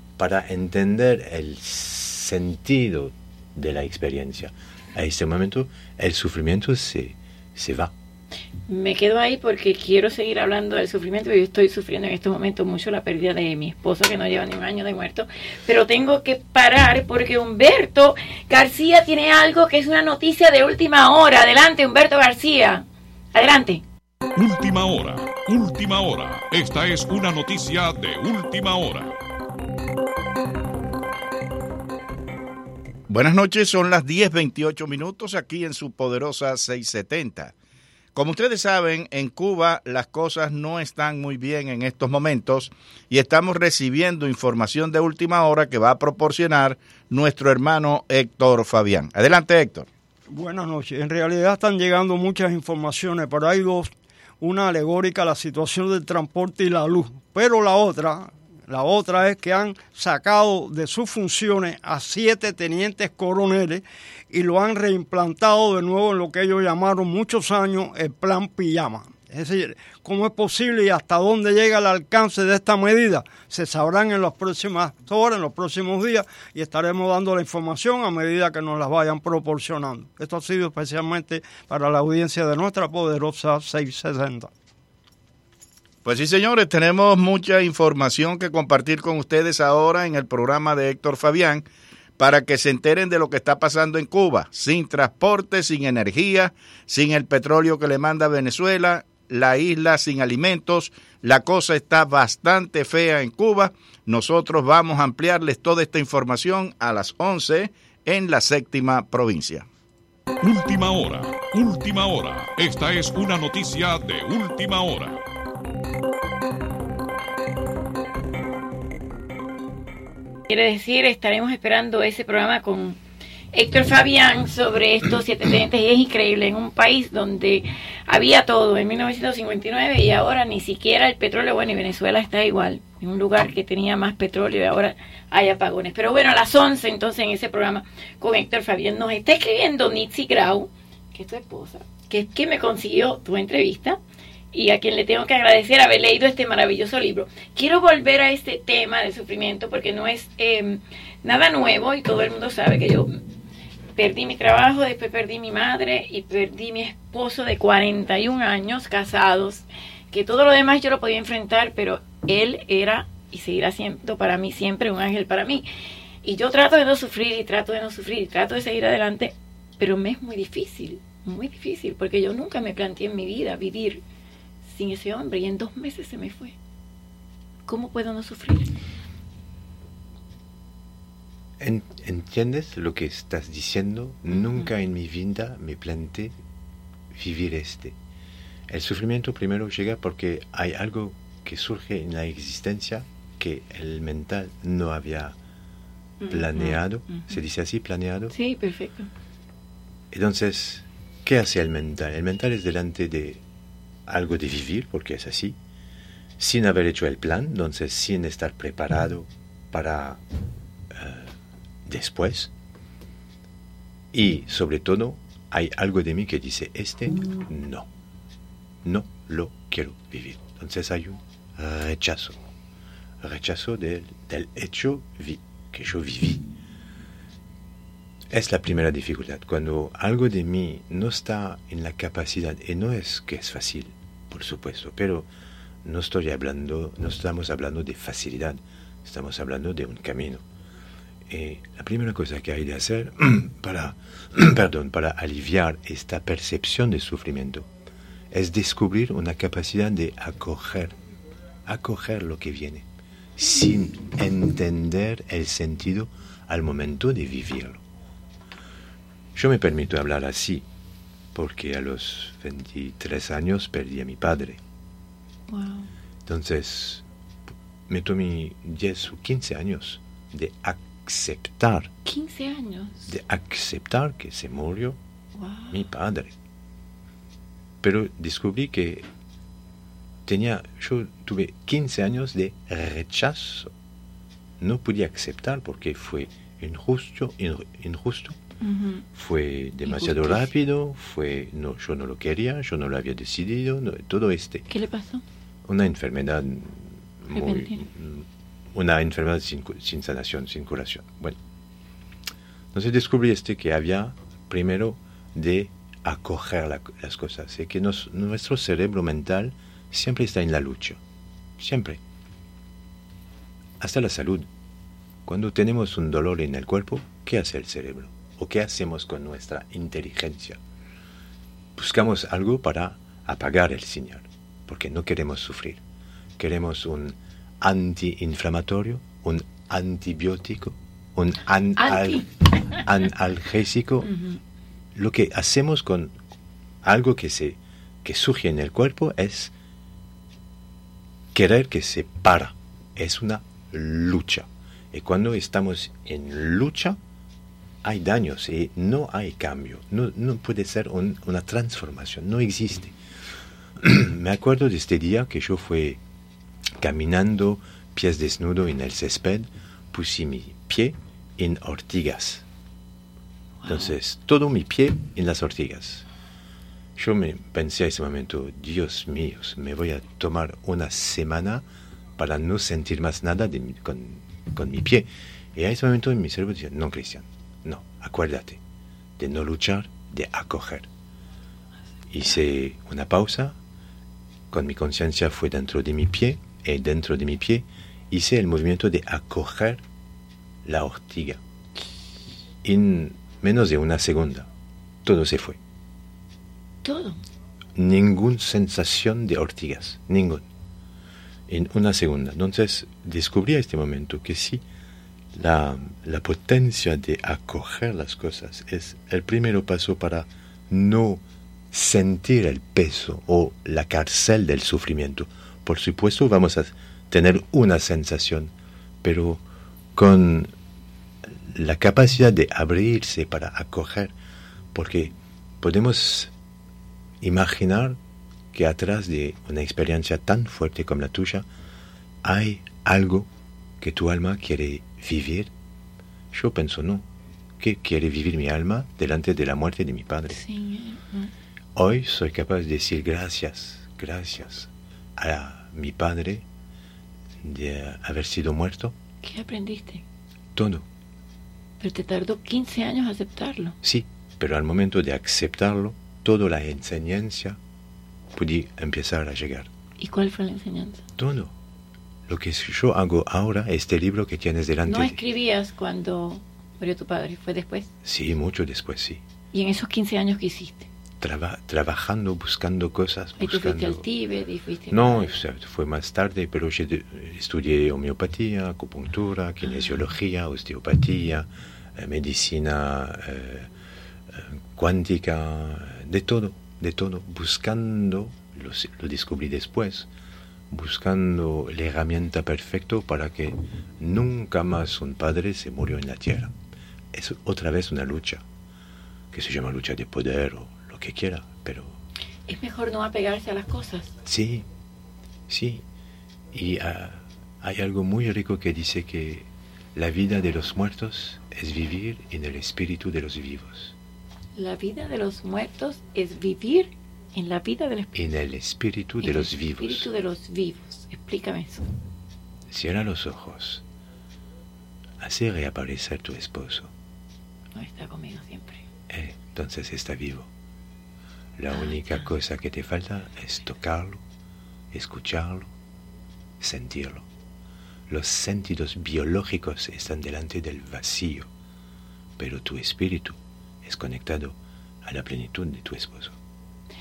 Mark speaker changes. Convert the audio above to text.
Speaker 1: para entender el sentido de la experiencia. A este momento el sufrimiento se, se va.
Speaker 2: Me quedo ahí porque quiero seguir hablando del sufrimiento. Yo estoy sufriendo en estos momentos mucho la pérdida de mi esposo que no lleva ni un año de muerto. Pero tengo que parar porque Humberto García tiene algo que es una noticia de última hora. Adelante, Humberto García. Adelante.
Speaker 3: Última hora, última hora. Esta es una noticia de última hora.
Speaker 4: Buenas noches, son las 10.28 minutos aquí en su poderosa 670. Como ustedes saben, en Cuba las cosas no están muy bien en estos momentos y estamos recibiendo información de última hora que va a proporcionar nuestro hermano Héctor Fabián. Adelante, Héctor.
Speaker 5: Buenas noches. En realidad están llegando muchas informaciones, pero hay dos. Una alegórica, la situación del transporte y la luz, pero la otra, la otra es que han sacado de sus funciones a siete tenientes coroneles y lo han reimplantado de nuevo en lo que ellos llamaron muchos años el plan pijama. Es decir, ¿cómo es posible y hasta dónde llega el alcance de esta medida? Se sabrán en las próximas horas, en los próximos días, y estaremos dando la información a medida que nos las vayan proporcionando. Esto ha sido especialmente para la audiencia de nuestra poderosa 660.
Speaker 4: Pues sí, señores, tenemos mucha información que compartir con ustedes ahora en el programa de Héctor Fabián para que se enteren de lo que está pasando en Cuba, sin transporte, sin energía, sin el petróleo que le manda Venezuela, la isla sin alimentos, la cosa está bastante fea en Cuba. Nosotros vamos a ampliarles toda esta información a las 11 en la séptima provincia.
Speaker 3: Última hora, última hora. Esta es una noticia de última hora.
Speaker 2: Quiere decir, estaremos esperando ese programa con Héctor Fabián sobre estos siete tenientes y es increíble en un país donde había todo en 1959 y ahora ni siquiera el petróleo, bueno, y Venezuela está igual, en un lugar que tenía más petróleo y ahora hay apagones. Pero bueno, a las 11 entonces en ese programa con Héctor Fabián nos está escribiendo Nitsi Grau, que es tu esposa, que es que me consiguió tu entrevista y a quien le tengo que agradecer haber leído este maravilloso libro. Quiero volver a este tema del sufrimiento porque no es em, nada nuevo y todo el mundo sabe que yo perdí mi trabajo, después perdí mi madre y perdí mi esposo de 41 años casados, que todo lo demás yo lo podía enfrentar, pero él era y seguirá siendo para mí siempre un ángel para mí. Y yo trato de no sufrir y trato de no sufrir y trato de seguir adelante, pero me es muy difícil, muy difícil, porque yo nunca me planteé en mi vida vivir sin ese hombre y en dos meses se me fue. ¿Cómo puedo no sufrir?
Speaker 1: ¿Entiendes lo que estás diciendo? Nunca en mi vida me planteé vivir este. El sufrimiento primero llega porque hay algo que surge en la existencia que el mental no había planeado. ¿Se dice así, planeado?
Speaker 2: Sí, perfecto.
Speaker 1: Entonces, ¿qué hace el mental? El mental es delante de algo de vivir, porque es así, sin haber hecho el plan, entonces sin estar preparado para después. Y sobre todo, hay algo de mí que dice, este no, no lo quiero vivir. Entonces hay un rechazo, rechazo del, del hecho que yo viví. Es la primera dificultad, cuando algo de mí no está en la capacidad, y no es que es fácil, por supuesto, pero no estoy hablando, no estamos hablando de facilidad, estamos hablando de un camino. Y la primera cosa que hay de hacer para, perdón, para aliviar esta percepción de sufrimiento es descubrir una capacidad de acoger, acoger lo que viene, sin entender el sentido al momento de vivirlo. Yo me permito hablar así porque a los 23 años perdí a mi padre. Entonces, me tomé 10 o 15 años de aceptar.
Speaker 2: 15 años.
Speaker 1: De aceptar que se murió mi padre. Pero descubrí que tenía, yo tuve 15 años de rechazo. No podía aceptar porque fue injusto, injusto fue demasiado rápido, fue no, yo no lo quería, yo no lo había decidido, todo este.
Speaker 2: ¿Qué le pasó?
Speaker 1: Una enfermedad muy, una enfermedad sin, sanación, sin curación. Bueno, entonces descubrí este que había primero de acoger las cosas, y que nuestro cerebro mental siempre está en la lucha, siempre. Hasta la salud. Cuando tenemos un dolor en el cuerpo, ¿qué hace el cerebro? ¿O qué hacemos con nuestra inteligencia? Buscamos algo para apagar el señal, porque no queremos sufrir. Queremos un antiinflamatorio, un antibiótico, un analgésico. Lo que hacemos con algo que, se, que surge en el cuerpo es querer que se para. Es una lucha. Y cuando estamos en lucha, hay daños y no hay cambio. No, no puede ser una transformación, no existe. Me acuerdo de este día que yo fui caminando pies desnudos en el césped, puse mi pie en ortigas. Entonces, todo mi pie en las ortigas. Yo me pensé a ese momento, Dios mío, me voy a tomar una semana para no sentir más nada con, con mi pie. Y a ese momento en mi cerebro decía, no, Cristian, no, acuérdate de no luchar, de acoger. Hice una pausa, con mi conciencia fue dentro de mi pie, y dentro de mi pie hice el movimiento de acoger la ortiga. En menos de una segunda, todo se fue.
Speaker 2: Todo.
Speaker 1: Ninguna sensación de ortigas, ningún. En una segunda. Entonces descubrí a este momento que sí, la, la potencia de acoger las cosas es el primer paso para no sentir el peso o la cárcel del sufrimiento. Por supuesto vamos a tener una sensación, pero con la capacidad de abrirse para acoger, porque podemos imaginar que atrás de una experiencia tan fuerte como la tuya hay algo que tu alma quiere vivir. Yo pienso no, que quiere vivir mi alma delante de la muerte de mi padre. Hoy soy capaz de decir gracias, gracias a mi padre de haber sido muerto.
Speaker 2: ¿Qué aprendiste?
Speaker 1: Todo.
Speaker 2: Pero te tardó 15 años aceptarlo.
Speaker 1: Sí, pero al momento de aceptarlo, toda la enseñanza pude empezar a llegar.
Speaker 2: ¿Y cuál fue la enseñanza?
Speaker 1: Todo. Lo que yo hago ahora, este libro que tienes delante.
Speaker 2: ¿No escribías cuando murió tu padre? ¿Fue después?
Speaker 1: Sí, mucho después, sí.
Speaker 2: ¿Y en esos 15 años qué hiciste?
Speaker 1: Trabajando, buscando cosas.
Speaker 2: ¿Y tú fuiste al Tíbet?
Speaker 1: no, fue más tarde, pero yo estudié homeopatía, acupuntura, kinesiología, osteopatía, eh, medicina eh, eh, cuántica, de todo, de todo, buscando, lo, lo descubrí después, buscando la herramienta perfecta para que nunca más un padre se murió en la tierra. Es otra vez una lucha, que se llama lucha de poder o que quiera, pero...
Speaker 2: Es mejor no apegarse a las cosas.
Speaker 1: Sí, sí. Y ah, hay algo muy rico que dice que la vida de los muertos es vivir en el espíritu de los vivos.
Speaker 2: La vida de los muertos es vivir en la vida del
Speaker 1: En el espíritu de los vivos.
Speaker 2: El espíritu de los vivos. Explícame eso.
Speaker 1: Cierra los ojos. Hace reaparecer tu esposo.
Speaker 2: No está conmigo siempre.
Speaker 1: Eh, entonces está vivo. La única cosa que te falta es tocarlo, escucharlo, sentirlo. Los sentidos biológicos están delante del vacío, pero tu espíritu es conectado a la plenitud de tu esposo.